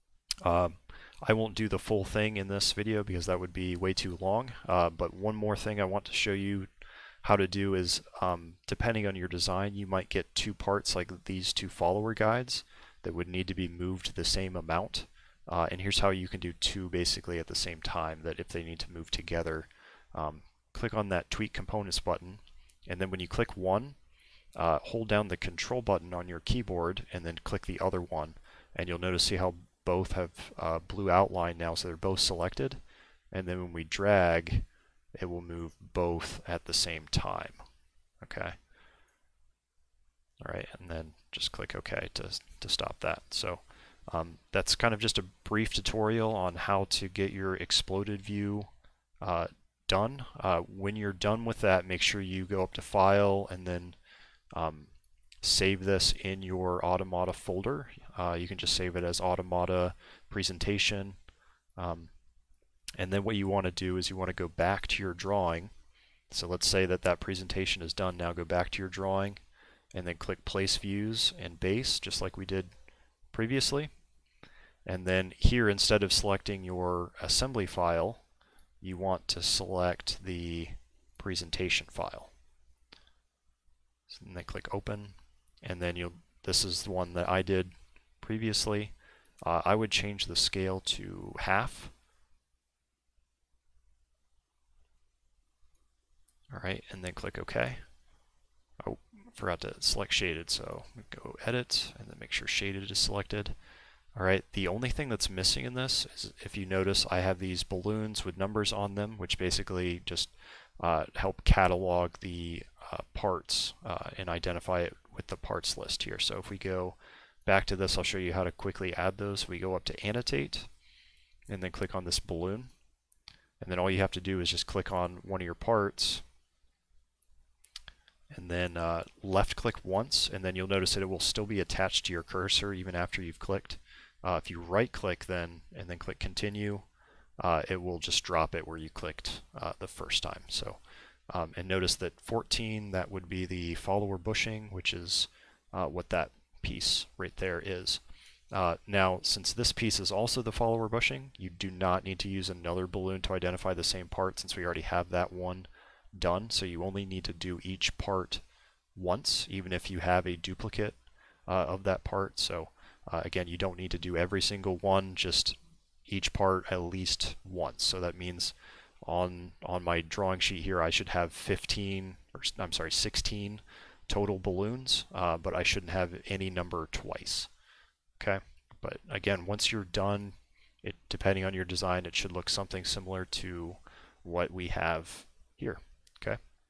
Um, I won't do the full thing in this video because that would be way too long, uh, but one more thing I want to show you how to do is, um, depending on your design, you might get two parts like these two follower guides that would need to be moved the same amount. Uh, and here's how you can do two basically at the same time, that if they need to move together, um, click on that tweak components button, and then when you click one, uh, hold down the control button on your keyboard and then click the other one. And you'll notice see how both have uh, blue outline now so they're both selected. And then when we drag it will move both at the same time. Okay? All right and then just click OK to, to stop that. So um, that's kind of just a brief tutorial on how to get your exploded view uh, done. Uh, when you're done with that make sure you go up to file and then um, save this in your Automata folder. Uh, you can just save it as Automata presentation. Um, and then what you want to do is you want to go back to your drawing. So let's say that that presentation is done. Now go back to your drawing and then click Place Views and Base, just like we did previously. And then here, instead of selecting your assembly file, you want to select the presentation file and then click open and then you'll this is the one that I did previously. Uh, I would change the scale to half. Alright and then click OK. Oh forgot to select shaded so go edit and then make sure shaded is selected. Alright, the only thing that's missing in this is if you notice I have these balloons with numbers on them which basically just uh, help catalog the parts uh, and identify it with the parts list here. So if we go back to this, I'll show you how to quickly add those. We go up to annotate and then click on this balloon. And then all you have to do is just click on one of your parts and then uh, left click once and then you'll notice that it will still be attached to your cursor even after you've clicked. Uh, if you right click then and then click continue, uh, it will just drop it where you clicked uh, the first time. So um, and notice that 14, that would be the follower bushing, which is uh, what that piece right there is. Uh, now, since this piece is also the follower bushing, you do not need to use another balloon to identify the same part since we already have that one done. So you only need to do each part once, even if you have a duplicate uh, of that part. So uh, again, you don't need to do every single one, just each part at least once. So that means on on my drawing sheet here I should have 15 or I'm sorry 16 total balloons uh, but I shouldn't have any number twice okay? But again once you're done it depending on your design it should look something similar to what we have here okay?